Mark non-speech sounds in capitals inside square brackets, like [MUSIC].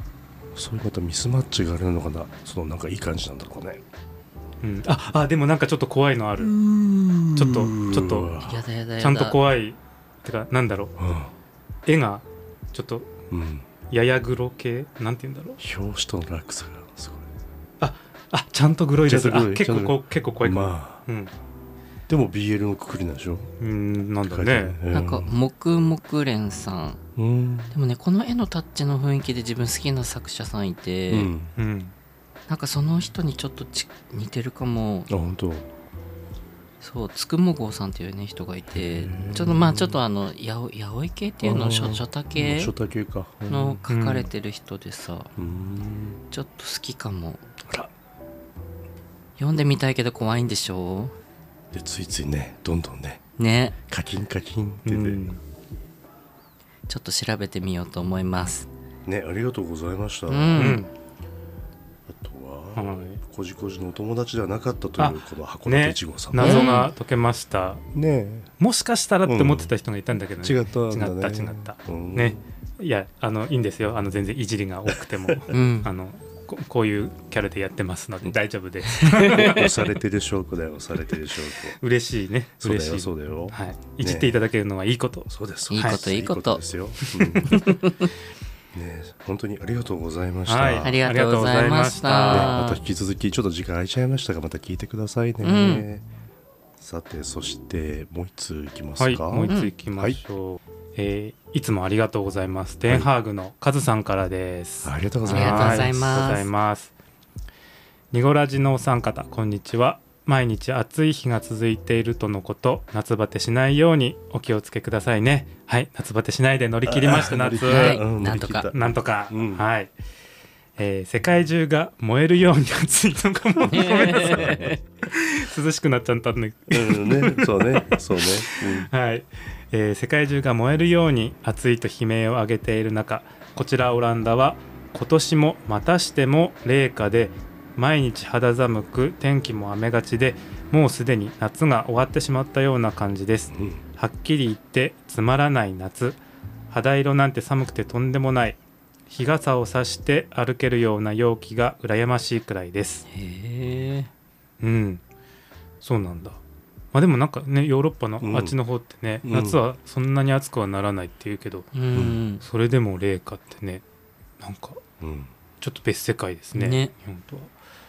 そういう方ミスマッチがあれなのかなそのなんかいい感じなんだろうねう、うん、ああでもなんかちょっと怖いのあるちょっとちょっうとわやだやだやだちゃんと怖いてかなんだろう絵がちょっとうん、うん、やや黒系なんて言うんだろう表紙との落差がすあちゃんと黒いですちゃんとあ黒い結ち構こゃんとう結構ご怖いいかも、まあうんでも BL のくくりなんでしょうんなんだ書いてあるねうなんか黙々連さんうんでもねこの絵のタッチの雰囲気で自分好きな作者さんいて、うんうんなんかその人にちょっとち似てるかもあ本当そうつくもごうさんっていうね人がいてーちょっとまあちょっとあのやおやおい系っていうあのーしょしょた系ショタ系かうんの書かれてる人でさ、うんちょっと好きかもあら読んでみたいけど怖いんでしょでついついねどんどんねうねカキンカキンってう出て、んちょっと調べてみようと思いますねありがとうございました、うあうんん、とは、はいこじこじのお友達ではなかったというこの箱根ね一号さんね謎が解けました、ねもしかしたらって思ってた人がいたんだけどね、違ったんだね違った違ったうんねいやあのいいんですよあの全然いじりが多くてもうんあのここういうキャラでやってますので大丈夫です [LAUGHS] 押されてる証拠だよ押されてる証拠嬉しいねそう [LAUGHS] 嬉だしよいそうだよ、はい、いじっていただけるのはいいこと、そうですいいことはいいことですよ、うんね本当にありがとうございました、はいありがとうございましたねありがまた引き続きちょっと時間空いちゃいましたがまた聞いてくださいね、うんさてそしてもう一通いきますはいか、もう一ついきましょう、えーいつもありがとうございますデンハーグのカズさんからです、ありがとうございありがとうごますざいますはありがとうございますニゴラジのお三方こんにちは毎日暑い日が続いているとのこと夏バテしないようにお気をつけくださいねはい夏バテしないで乗り切りました [LAUGHS] あー乗り夏切はいうんうんなんとか乗り切っなんとか、うんはい、えー世界中が燃えるように暑いのか [LAUGHS] もごめんなさい涼しくなっちゃったんでたうんねそうねそうね、はい、えー世界中が燃えるように暑いと悲鳴を上げている中こちらオランダは今年もまたしても冷夏で毎日肌寒く天気も雨がちでもうすでに夏が終わってしまったような感じですうんうんはっきり言ってつまらない夏肌色なんて寒くてとんでもない日傘を差して歩けるような陽気が羨ましいくらいですへえうんそうなんだまあでもなんかねヨーロッパのうんあっちの方ってね、うん夏はそんなに暑くはならないっていうけどうんそれでも冷夏ってねなんかうんちょっと別世界ですねね日本とは